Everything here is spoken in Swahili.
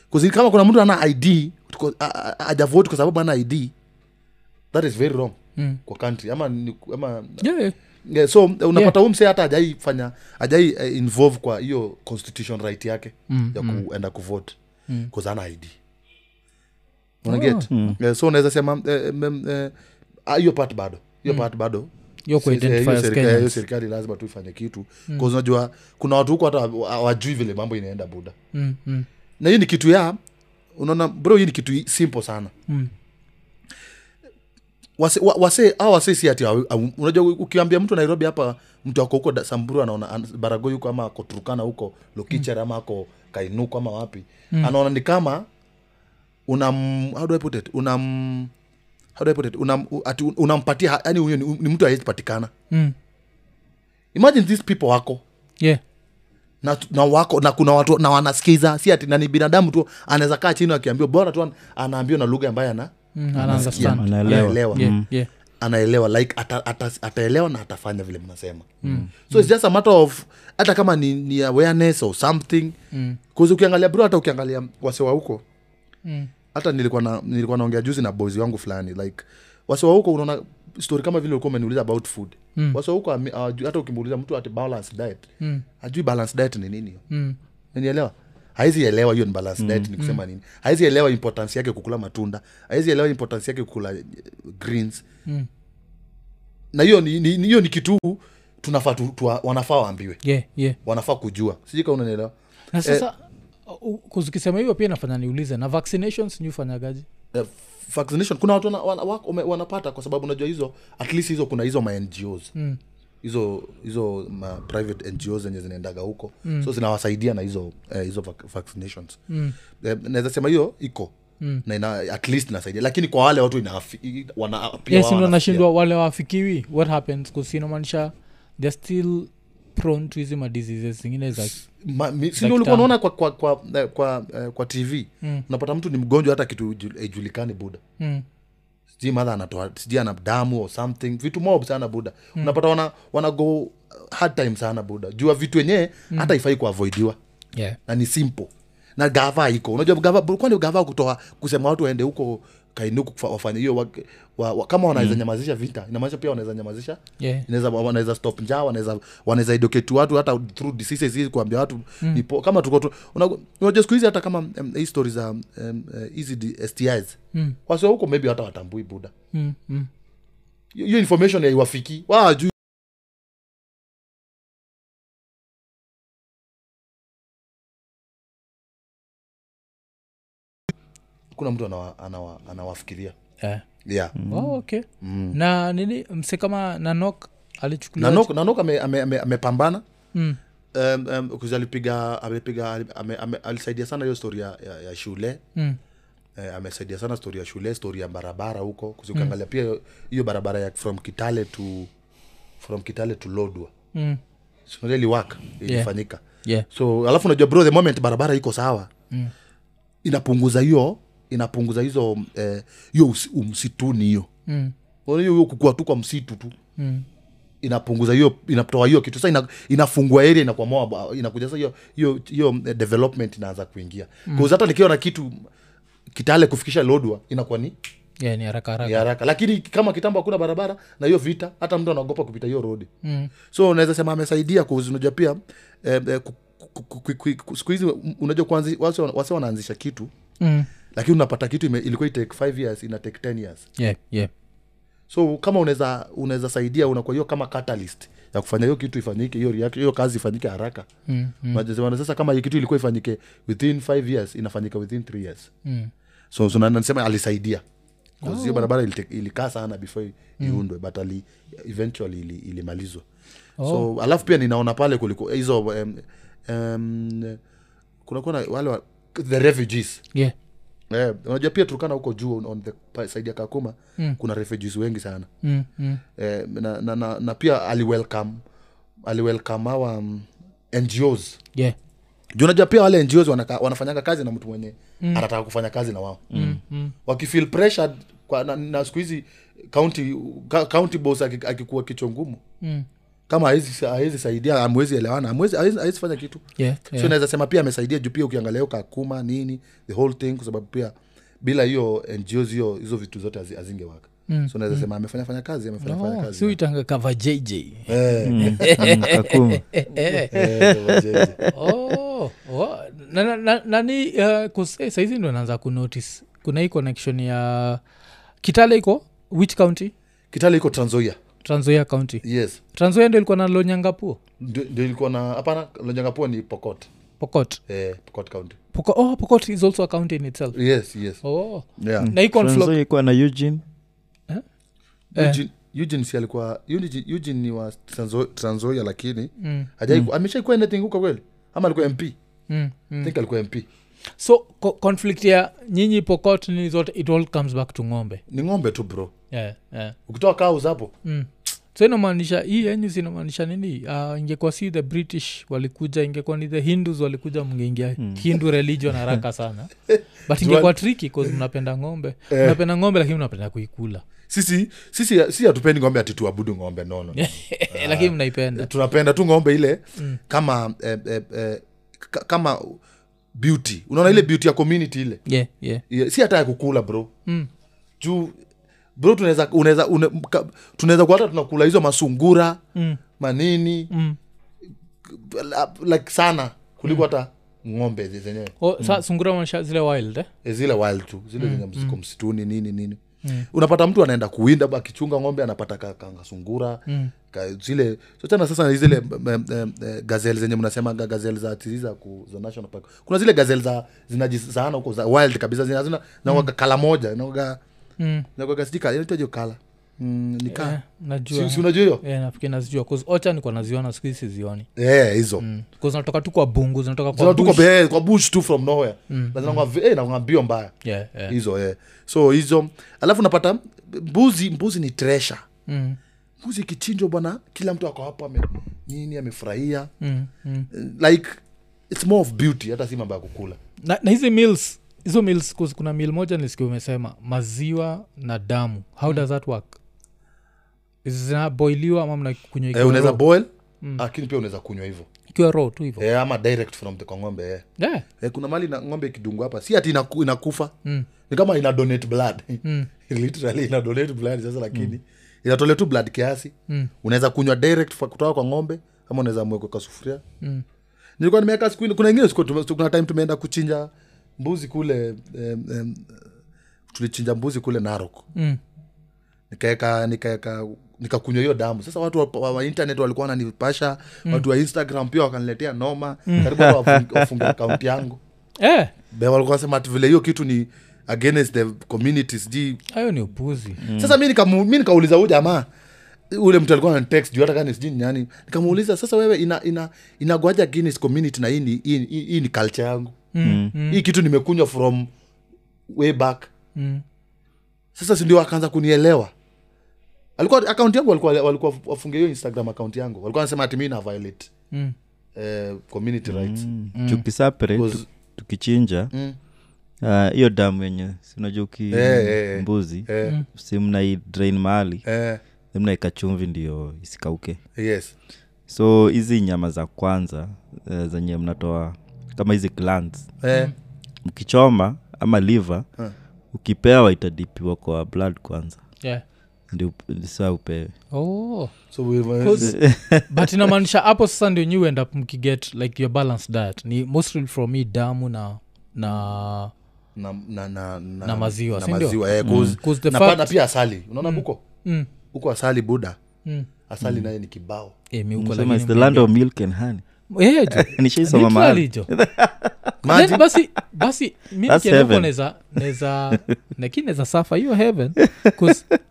kama kuna mtu ana id tuko- a- a- a- hajavote kwa sababu ana id that is very wrong mm. kwa country ama, ni- ama Yeah, yeah. yeah, so eh, unapata yeah. umse hata ajai fanya ajai eh, involve kwa hiyo constitution right yake mm, ya kuenda mm. kuvote mm. ana id unaget Eh, so unaweza sema eh, mm, eh, ah, hiyo part bado hiyo part bado Hiyo ku Si- si- identify hiyo as serikali- Kenyans. hiyo serikali lazima tu ifanye kitu mm. unajua kuna watu huko hata hawajui vile mambo inaenda buda Mm, mm, na hii ni kitu ya unaona bro hii ni kitu i- simple sana Mm. wase wa- wase hawa wase si ati hawa- hawa- unajua u- ukiambia mtu nairobi hapa mtu ako huko Da- samburu anaona an- baragoi huko ama ako turukana huko lokicher ama ako kainuko ama wapi anaona ni kama unam how do i put it unam how do i put it unam u- ati un- unampatia ha- yani huyo ni, ni mtu ayezipatikana mm. imagine these people wako yeah. na, na wako na kuna watu na wanasikiza si ati na ni binadamu tu anaweza kaa chini akiambiwa bora tu an- anaambiwa na lugha ambayo ana Mm, anaunderstand. Anaelewa. anaelewa Yeah, yeah. anaelewa like ata, ata, ataelewa na atafanya vile mnasema mm. so it's just a matter of hata kama ni, ni awareness or something mm. ukiangalia bro hata ukiangalia wasewa huko Mm. hata nilikuwa na nilikuwa naongea juzi na boys wangu fulani like wasewa huko unaona story kama vile ulikuwa umeniuliza about food mm. wasewa huko ame- hawajui- hata ukimuuliza mtu ati balance diet mm. ajui balance diet ni nini Mm. nielewa haizi elewa hiyo ni balance diet ni kusema nini haizi elewa importance yake kukula matunda haizi elewa importance yake kukula eh, greens na hiyo ni, ni, ni- hiyo ni kitu tunafaa tu, tuwa- wanafaa waambiwe yeah, yeah. wanafaa kujua sijui kama unanielewa na sasa eh, kuzikisema hivyo pia nafanya niulize na vaccinations niufanyagaji Eh, vaccination kuna watu wana, wana, wako- ume- wanapata kwa sababu unajua hizo at least hizo kuna hizo ma ngos mm. hizo hizo ma private ngos zenye zinaendaga huko mm. so zinawasaidia na hizo eh, hizo vac- vaccinations mm. eh, naweza sema hiyo iko mm. na ina, at least inasaidia lakini kwa wale watu inaafi- i- wana pia wao yesindo wanafikia. nashindwa wale wafikiwi what happens kusinamaanisha they're still prone to hizi madiseases zingine za Ma- mi- si Za ndio ulikuwa kitambo. unaona kwa kwa kwa, eh, kwa, eh, kwa tv mm. unapata mtu ni mgonjwa hata kitu ju- haijulikani buda Mm. sijui madha anatoa sijui ana damu or something vitu mob sana buda mm. unapata wana, wana go uh, hard time sana buda jua vitu wenyewe mm. hata ifai kuavoidiwa yeah. na ni simple na gava iko unajua gava kwani gava kutoa kusema watu waende huko kainuku kufa- wafanye hiyo wa, wa, wa, kama wanaweza mm. nyamazisha vita inamaanisha pia wanaweza nyamazisha Yeah. inaweza wanaweza stop njaa wanaweza wanaweza educate watu hata through diseases hizi kuambia watu mm. nipo kama tuko tu una- unajua siku hizi hata kama um, hii story za um, eh, hizi di- STIs mm. wasio huko maybe hata watambui buda Mm, mm. hiyo information haiwafiki wajuu kuna mtu anawa, anawa, anawafikiria Yeah. yeah. Oh, okay na nini mse kama nanok alichukuliwa nanok nanok amepambana ame, ame, amepambana. Mm. um, um, 'cause alipiga amepiga ame, ame, alisaidia sana hiyo story ya, ya, ya shule Mm. eh, amesaidia sana story ya shule story ya barabara huko Kuzi ukiangalia pia hiyo- hiyo barabara ya from kitale to from kitale to lodwa Mm. liwaka ilifanyika Yeah. so alafu unajua bro the moment barabara iko sawa mm. inapunguza hiyo inapunguza hizo eh, hiyo usi- umsituni hiyo Mm. Kwa hiyo hiyo kukua tu kwa msitu tu mm. inapunguza hiyo inatoa hiyo kitu sasa ina, inafungua area inakwamua inakuja sasa hiyo hiyo hiyo eh, development inaanza kuingia mm. hata nikiwa na kitu kitale kufikisha lodwa inakuwa ni Yeah, ni haraka ni haraka haraka lakini kama kitambo hakuna barabara na hiyo vita hata mtu anaogopa kupita hiyo rodi Mm. so unaweza sema amesaidia kuzinajua pia eh, eh, ku- ku- ku- ku- ku- ku- siku hizi mm, unajua kuanzi- wase wase wanaanzisha kitu Mm. lakini unapata kitu ime, ilikuwa itake 5 years ina take 10 years Yeah, yeah. so kama unaweza unaweza saidia unakuwa hiyo kama catalyst ya kufanya hiyo kitu ifanyike hiyo react- hiyo kazi ifanyike haraka mm, sasa kama hii kitu ilikuwa ifanyike within 5 years inafanyika within 3 years Mm. so, so na- nasema alisaidia 'Cause Mm. hiyo barabara ilite- ilikaa sana before iundwe but ali, eventually ili, ilimalizwa oh. so alafu pia ninaona pale kuliko hizo um, um, kunakuwa na wale wa, the refugees yeah. Eh, unajua pia turkana huko juu on- on the pa- side ya kakuma mm. kuna refugees wengi sana mm, mm. eh, na, na, na, na pia aliwelcome aliwelcome hawa um, ngos yeah. juu unajua pia wale ngos wanaka, wanafanyaga kazi na mtu mwenye mm. anataka kufanya kazi na wao mm. mm. wakifeel pressured kwa, na, na siku hizi county, ka- county boss aki- akikuwa kichwa ngumu Mm. kama haezi- haezi saidia amwezi elewana amwezi- haezi haezi fanya kitu Yeah. so Yeah. naweza sema pia amesaidia juu pia ukiangalia hiyo kakuma nini the whole thing kwa sababu pia bila hiyo ngos hiyo hizo vitu zote hazi- hazingewaka mm. so naweza sema amefanya fanya kazi amefanya fanya Oh, kazi si uitanga kava jj kakuma Eh, wajeje. oh, oh. Na- na- na- nani uh, kuse saizi ndo naanza kunotice kuna hii connection ya kitale iko which county kitale iko tranzoia tranzoia county yes tranzoia ndo ilikuwa na lonyangapuo ndio ndio ilikuwa na hapana lonyangapuo ni pokot pokot eh, pokot county Poko, oh, pokot is also a county in itself yes yes oh. yeah. na hii conflict- ikuwa na eugene eh. Eugene, Eugene si alikuwa Eugene, Eugene ni wa Transo- transoia lakini Mm. hajai ameshaikuwa anything huko kweli ama alikuwa mp mm, mm. think alikuwa mp so co- conflict ya nyinyi pokot nini zote it all comes back to ng'ombe ni ng'ombe tu bro yeah, yeah. ukitoa kaus hapo mm. so inamaanisha hii yenyu sinamaanisha nini uh, ingekuwa si the british walikuja ingekuwa ni the hindus walikuja mngeingia mm. hindu religion haraka sana but ingekuwa triki bcause mnapenda ng'ombe eh. mnapenda ng'ombe lakini mnapenda kuikula sisi sisi si hatupendi ng'ombe ati tuabudu ng'ombe nono lakini mnaipenda tunapenda tu ng'ombe ile mm. kama eh, eh, eh, ka- kama beauty unaona Mm. ile beauty ya community ile yeah, yeah. Yeah, si hata ya kukula bro mm. juu bro tunaweza unaweza une- mka- tunaweza kuwa hata tunakula hizo masungura mm. manini mm. like sana kuliko hata ng'ombe zi- zenyewe O, Oh, sa sungura manisha zile wild eh? Eh, zile wild tu zile Mm, zenye mziko msituni nini nini unapata mtu anaenda kuwinda ba- akichunga ng'ombe anapata ka- ka- kasungura Mm. ka, zile sochana sasa na zile m- m- m- eh, gazel zenye mnasema ga- gazel za tizi za, ku, za national park kuna zile gazel za zinajizaana huko za wild kabisa zina, zina, nawaga kala moja nawaga Mm. nawaga sijika inaitwaje kala mm, ni kaa Eh, najua si si unajua hiyo yeah, nafikiri nazijua 'cause ocha nikuwa naziona siku hizi sizioni eh hizo Because zinatoka tu kwa bungu zinatoka Mm. kwa zinatuko bush. Mm. be- kwa bush tu from nowhere na zinakuwa- eh, inakuwa mbio mbaya Yeah, yeah. hizo eh. so hizo alafu napata mbuzi mbuzi ni tresha Mm, mbuzi ikichinjwa bwana kila mtu ako hapo ame, nini amefurahia mm, mm. Eh, like its more of beauty hata si mambo ya kukula na, na hizi mills hizo mills 'cause kuna mil moja nisikia umesema maziwa na damu how does that work zinaboiliwa ama mnakunywa eh, ikiwa unaweza raw? boil Mm. lakini pia unaweza kunywa hivyo ikiwa raw tu hivo eh, ama direct from the kwa ng'ombe eh. yeah. Eh, kuna mali na ng'ombe ikidungwa hapa si ati inaku, inakufa Mm. ni kama ina donate blood literally ina donate blood sasa lakini inatolea tu blood kiasi mm. unaweza kunywa direct fa- kutoka kwa ng'ombe ama unaweza mwekwe kwa sufuria Mm. nilikuwa nimeweka siku ile kuna ingine siku tume- kuna time tumeenda kuchinja mbuzi kule em, em, tulichinja mbuzi kule narok mm. nikaeka nikaeka nikakunywa hiyo damu sasa watu wa, wa, wa internet walikuwa wananipasha mm. watu wa instagram pia wakaniletea noma mm. karibu hata wafunge- wafunge akaunti yangu eh, Be- walikuwa wanasema ati vile hiyo kitu ni against the community sijui hayo ni upuzi sasa mi nikamu- mi nikauliza huu jamaa ule mtu alikuwa ananitext juu hata kani sijui ni nani nikamuuliza sasa wewe ina ina inagoaja against community na hii ni hii, hii, hii ni culture yangu mm. Mm. hii kitu nimekunywa from way back Mm. sasa sindio akaanza kunielewa alikuwa akaunti yangu walikuwa walikuwa wafunge hiyo instagram akaunti yangu walikuwa wanasema ati mi na violate Mm. eh, community rights tukisapre Mm. Because- tu- tukichinja Mm. ah, hiyo damu yenye sinajua uki Eh, eh, eh. mbuzi eh, Mm. si mnai drain mahali eh, then mnaeka chumvi ndio isikauke yes so hizi nyama za kwanza uh, zenye mnatoa kama hizi glands Mm. eh, mkichoma ama liver Hmm. ukipewa itadipiwa kwa blood kwanza Yeah. ndio up- saa upewe Oh. so we- 'Cause- but inamaanisha hapo sasa ndio nyi end up mkiget like your balanced diet ni mostly from hii damu na na na, na, na, na, Na maziwa, na si ndio? Mm. maziwa eh, 'cause- 'Cause the na pa- fact- na pia asali unaona huko mm. huko asali buda Mm. asali naye ni kibao Eh, mi huko Sema, lakini "It's the land mnge- of milk and honey Yaani Eh, jo. nishaisoma Literally, mahali jo. Maji. Then basi basi mi That's nikienda huko heaven. neza neza lakini neza safa hiyo heaven 'cause